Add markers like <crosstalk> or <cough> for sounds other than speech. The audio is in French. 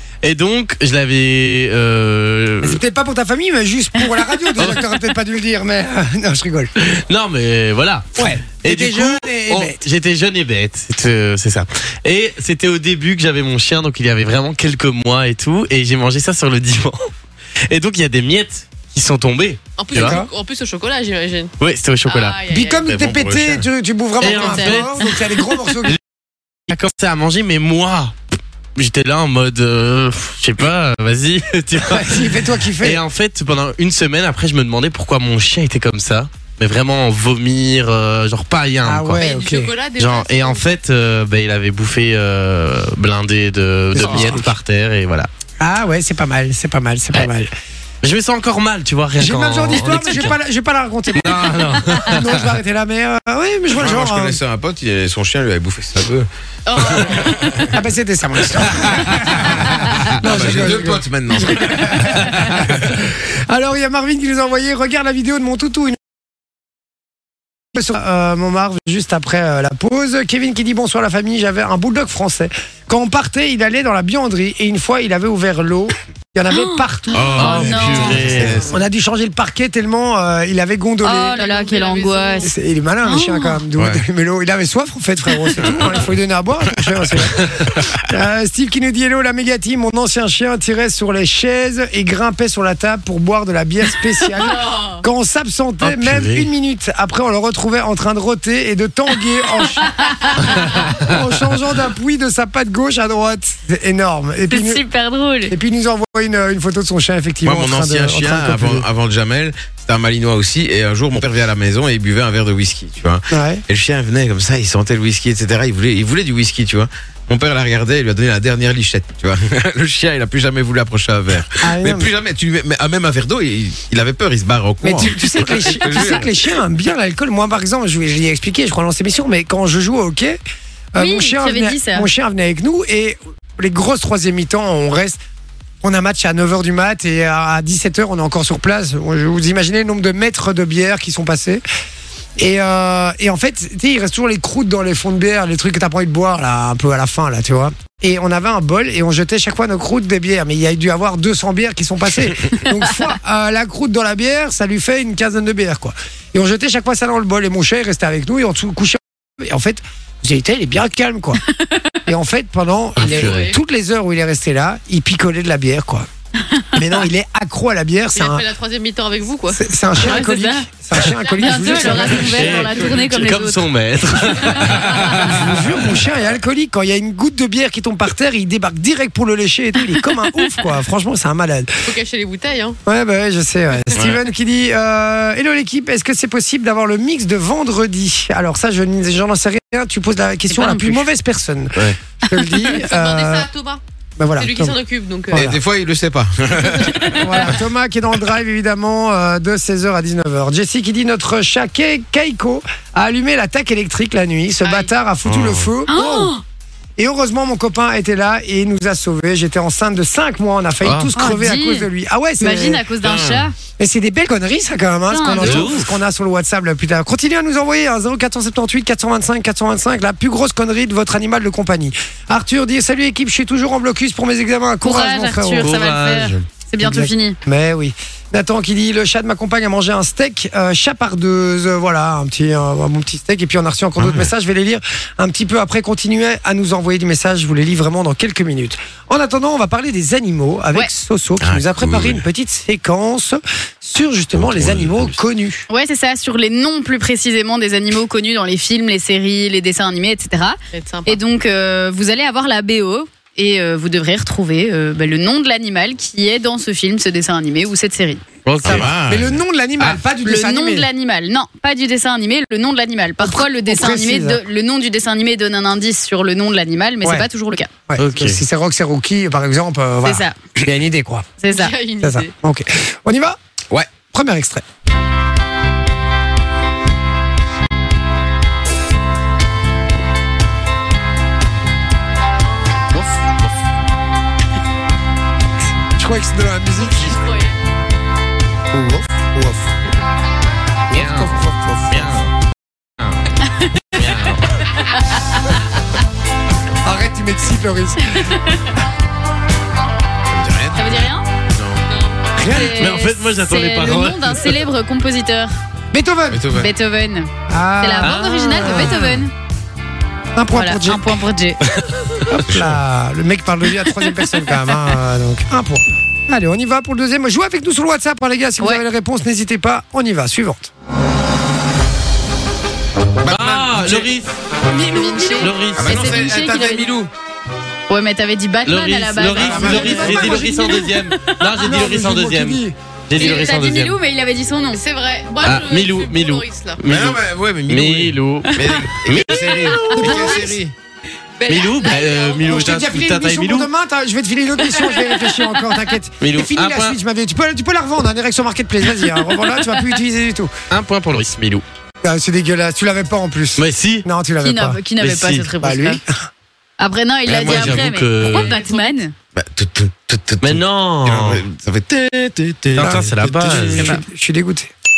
Et donc, je l'avais. euh, C'est peut-être pas pour ta famille, mais juste pour la radio. Déjà, que t'aurais peut-être pas dû le dire, mais. euh, non, je rigole. Non, mais voilà. Ouais. Et T'étais du coup, jeune et on- bête. j'étais jeune et bête, c'est euh, c'est ça. Et c'était au début que j'avais mon chien, donc il y avait vraiment quelques mois et tout, et j'ai mangé ça sur le <laughs> divan. Et donc il y a des miettes qui sont tombées. En Tu plus, vois au- en plus au chocolat, j'imagine. Ouais, c'était au chocolat. Ah, Aïe, aïe, Puis aïe. comme Mais t'es bon, pour le pété, chien. tu, tu bouffes vraiment Et en pas fait- fort, donc il y a des gros <laughs> morceaux. qui- J'ai commencé à manger, mais moi, j'étais là en mode, euh, je sais pas, vas-y, <laughs> tu vois. Vas-y, fais-toi Et kiffer. en fait, pendant une semaine, après, je me demandais pourquoi mon chien était comme ça, mais vraiment en vomir, euh, genre pas rien. Ah quoi. ouais, Mais ok. Du chocolat, déjà, Genre, et en fait, euh, bah, il avait bouffé euh, blindé de, de Oh. miettes par terre, et voilà. Ah ouais, c'est pas mal, c'est pas mal, c'est pas Ouais. mal. Je me sens encore mal, tu vois, rien J'ai le qu'en- même genre en d'histoire, mais je vais expliquant. pas la- je vais pas la raconter. Non, non. non, je vais arrêter là, mais. euh, oui, mais je vois Moi, le moi, genre. je hein. connaissais un pote, il- son chien lui avait bouffé Euh, sa bœuf. <laughs> Ah bah, c'était ça, mon histoire. Ah, je bah, J'ai rigole, je deux rigole. potes maintenant. Alors, il y a Marvin qui nous a envoyé Regarde la vidéo de mon toutou, <laughs> sur euh, Montmartre juste après euh, la pause. Kevin qui dit bonsoir la famille, j'avais un bulldog français. Quand on partait, il allait dans la buanderie et une fois, il avait ouvert l'eau. Il y en avait <gasps> partout. Ah, Oh, non. purée. On a dû changer le parquet tellement euh, il avait gondolé. Oh là là, quelle angoisse. C'est- Il est malin, le chien, quand même. de- Ouais. de allumer l'eau. Il avait soif, en fait, frérot. C'est tout. hein. Il faut lui donner à boire. le chien, c'est vrai. Euh, Steve qui nous dit Hello, la méga team. Mon ancien chien tirait sur les chaises et grimpait sur la table pour boire de la bière <laughs> spéciale. Quand on s'absentait, Ah, purée. même une minute. Après, on le retrouvait en train de roter et de tanguer en, <laughs> ch- en changeant d'appui de sa patte gauche à droite. C'est énorme. Et puis, il C'est nous- super drôle. et puis, il nous envoie une, une photo de son chien, effectivement. Moi, mon en train de- ancien en train de chien, avant, copuler. avant le Jamel, c'était un Malinois aussi. Et un jour, mon père vient à la maison et il buvait un verre de whisky, tu vois. Ouais. Et le chien venait comme ça, il sentait le whisky, etc. Il voulait, il voulait du whisky, tu vois. Mon père l'a regardé, il lui a donné la dernière lichette, tu vois. <laughs> le chien, il a plus jamais voulu approcher un verre. Ah, mais non, plus jamais. Tu lui mets- mais à même un verre d'eau, il, il avait peur, il se barre en Mais courant. tu, tu sais que les <laughs> chiens, tu sais que les chiens aiment bien l'alcool. Moi, par exemple, je, vous- je l'ai expliqué, je crois, dans cette émission, mais quand je joue au hockey, euh, Oui, mon, chien tu avais venait, dit ça. mon chien venait avec nous et les grosses troisième mi-temps, on reste. On a un match à 9h du mat et à 17h, on est encore sur place. Je Vous imaginez le nombre de mètres de bière qui sont passés. Et, euh, et en fait, tu sais, il reste toujours les croûtes dans les fonds de bière, les trucs que t'as pas envie de boire, là, un peu à la fin, là, tu vois. Et on avait un bol et on jetait chaque fois nos croûtes des bières. Mais il y a dû avoir 200 bières qui sont passées. Donc, fois euh, la croûte dans la bière, ça lui fait une quinzaine de bières, quoi. Et on jetait chaque fois ça dans le bol. Et mon chien, il restait avec nous et on se couchait. Et en fait, vous avez été, il est bien <laughs> calme, quoi. Et en fait, pendant il est- purée. toutes les heures où il est resté là, il picolait de la <laughs> bière, quoi. Mais non, il est accro à la bière. C'est Il a un, fait la troisième mi-temps avec vous, quoi. c'est- c'est un chien Ouais, c'est alcoolique. ça. C'est <laughs> un chien alcoolique. je vous Bientôt, elle jure, c'est un- aura son verre dans la tournée comme les autres. <laughs> son maître. Je vous jure, mon chien est alcoolique. Quand il y a une goutte de bière qui tombe par terre, il débarque direct pour le lécher et tout. Il est comme un ouf, quoi. Franchement, c'est un malade. Faut cacher les bouteilles, hein. Ouais, bah ouais, je sais. ouais. Steven qui dit euh, Hello l'équipe, est-ce que c'est possible d'avoir le mix de vendredi Alors, ça, je n- j'en sais rien. Tu poses la question pas à la non plus, Eh ben, plus. mauvaise personne. Ouais. Je te le dis. Faut demander Euh, ça à Thomas. bah voilà. c'est lui qui Tom- s'en occupe, donc. euh, Et des fois, il le <laughs> sait pas. Voilà, Thomas qui est dans le drive évidemment euh, de 16h à 19h. Jessie qui dit notre chat Ke- Keiko a allumé la taque électrique la nuit. Ce Aïe. bâtard a foutu Oh. le feu. Oh. Et heureusement mon copain était là et il nous a sauvés. J'étais enceinte de 5 mois, on a failli Ah. tous Ah, crever à dis. cause de lui. Ah ouais, c'est Imagine à cause d'un Putain. chat. mais c'est des belles conneries ça quand même hein, ce Putain, qu'on de entend, ouf. ce qu'on a sur le WhatsApp là, plus tard. Continuez à nous envoyer hein, 0478 425 425 la plus grosse connerie de votre animal de compagnie. Arthur dit salut équipe, je suis toujours en blocus pour mes examens. Courage, Courage, mon frérot. Arthur, ça va le Courage. faire. C'est bientôt Exact. fini. Mais oui. Nathan qui dit le chat de ma compagne a mangé un steak euh, chapardeuse. Euh, Voilà, un petit, un, un bon petit steak. Et puis on a reçu Ah encore d'autres messages. Je vais les lire un petit peu après. Continuez à nous envoyer des messages. Je vous les lis vraiment dans quelques minutes. En attendant, on va parler des animaux avec Ouais. Soso qui Ah, nous a préparé cool. une petite séquence sur justement les animaux connus. Ouais, c'est ça, sur les noms plus précisément des animaux connus dans les films, les séries, les dessins animés, etc. ça va être sympa. Et donc, euh, vous allez avoir la BO et euh, vous devrez retrouver euh, bah, le nom de l'animal qui est dans ce film, ce dessin animé ou cette série. Oh, Ça va. Mais le nom de l'animal, Ah, pas du Le dessin nom animé. de l'animal, non, pas du dessin animé, le nom de l'animal. Parfois, le dessin précise, animé, do- le nom du dessin animé donne un indice sur le nom de l'animal, mais Ouais. c'est pas toujours le cas. Ouais, Ok. donc Si c'est Rox et Rookie, par exemple, euh, voilà. C'est ça, Il y a une idée quoi. c'est ça. Il y a une C'est ça. idée. Ok. On y va Ouais. Premier extrait. Je crois que c'est de la musique. Je croyais. Ouf, ouf. <laughs> Arrête, tu m'excites, Loris. Ça veut dire rien Rien du tout. Mais en fait, moi, j'attends les C'est le paroles. nom d'un célèbre compositeur, Beethoven. Beethoven. Beethoven. Ah, C'est la bande Ah. originale de Beethoven. un point Voilà, pour Jay. un point pour Ah, Jay. Hop là, le mec parle de lui à troisième personne quand même. hein, donc un point. Allez, on y va pour le deuxième. Jouez avec nous sur le WhatsApp, hein, les gars. Si vous Ouais. avez les réponses, n'hésitez pas. On y va. Suivante. Ah, Loris, Loris. Ah, bah non, c'est Vinci qui devait- Milou. Ouais, mais t'avais dit Batman Loris, à la base. Loris, Ah, bah, Loris, bah, j'ai bah, dit bah, Loris en deuxième. Non, j'ai dit Loris en deuxième. J'ai dit Loris T'as en dit deuxième. Milou, mais il avait dit son nom. C'est vrai. Moi, Ah, je- Milou, je suis pour Milou. Boris, là. Mais non, mais, ouais, mais Milou. oui. Milou. Mais, mais quelle série Quelle série Milou, bah, euh, Milou, Donc, je t'ai t'as déjà filé t'as une taille mission Milou. pour demain. t'as- Je vais te filer une autre mission. Je vais réfléchir encore. T'inquiète. <laughs> Milou, Et fini un la point. suite. Je m'avais. Tu peux, tu peux la revendre. Hein, direct sur Marketplace. Vas-y. Hein, revends-la. Tu vas plus l'utiliser du tout. Un point pour Loris, Milou. Ah, c'est dégueulasse. Tu l'avais pas en plus. Mais si. Non, tu l'avais Qui pas. n'a- qui n'avait Mais pas si. cette Bah réponse lui. Après, non, il Eh, l'a moi, dit après, j'avoue mais que- pourquoi Batman Bah, tout, tout, tout, tout, Mais tout. non. Ça fait. Attends, c'est la base. Je, je suis dégoûté.